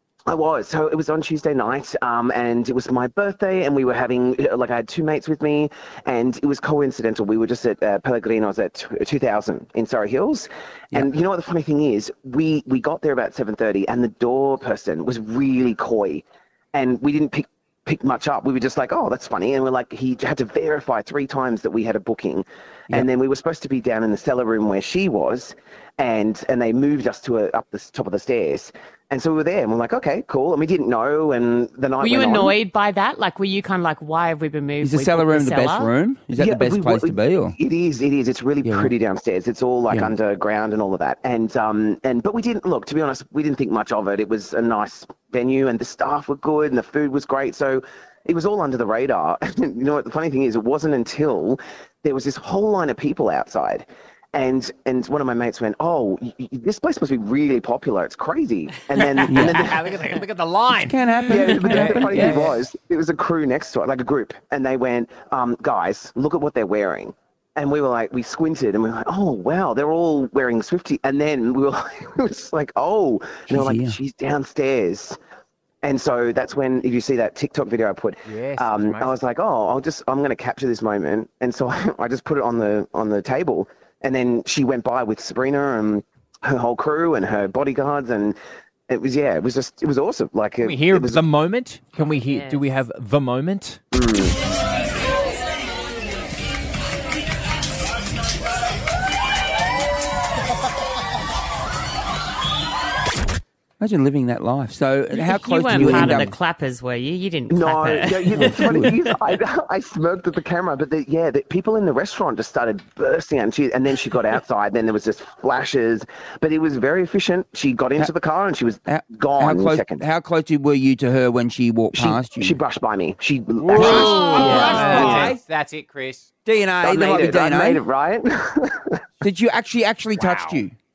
I was. So it was on Tuesday night, um, and it was my birthday, and we were having, uh, like, I had two mates with me, and it was coincidental. We were just at uh, Pellegrino's at t- 2000 in Surrey Hills. And you know what the funny thing is? We, we got there about 7.30, and the door person was really coy, and we didn't pick pick much up. We were just like, oh, that's funny. And we're like, he had to verify three times that we had a booking. And then we were supposed to be down in the cellar room where she was. And, and they moved us to a, up the s- top of the stairs. And so we were there and we're like, okay, cool. And we didn't know. And the night Were you went on. annoyed by that? Like, were you kind of like, why have we been moved? Is the We cellar put room the best cellar? room? Is that the best we- place we- to be? Or It is. It is. It's really pretty downstairs. It's all like underground and all of that. And um and but we didn't look. To be honest, we didn't think much of it. It was a nice venue, and the staff were good, and the food was great. So it was all under the radar. you know what? The funny thing is, it wasn't until there was this whole line of people outside. And and one of my mates went, oh, y- y- this place must be really popular. It's crazy. And then, and then look, at the, look at the line. Can't happen. yeah, but the funny Yeah. thing was, it was a crew next to it, like a group, and they went, um, guys, look at what they're wearing. And we were like, we squinted and we were like, oh, wow, they're all wearing Swifty. And then we were like, we were just like oh, and they were She's like, here. she's downstairs. And so that's when, if you see that TikTok video I put, Yes, um, amazing. I was like, oh, I'll just, I'm going to capture this moment. And so I, I just put it on the, on the table. And then she went by with Sabrina and her whole crew and her bodyguards. And it was, yeah, it was just, it was awesome. Like, Can we hear the moment? Can we hear? Do we have the moment? Mm. imagine living that life? So how close you weren't do you part end of up? the clappers, were you? You didn't. No, clap yeah, it. you know, it's funny, because I, I smirked at the camera, but the, yeah, the people in the restaurant just started bursting out. And, she, and then she got outside, then there was just flashes, but it was very efficient. She got into the car and she was gone how in close? seconds. How close did- were you to her when she walked past you? Oh, She brushed by me. She Yeah. That's, it. That's it, Chris. DNA. I there might made it. be I DNA. made it right. Did you actually actually touched you?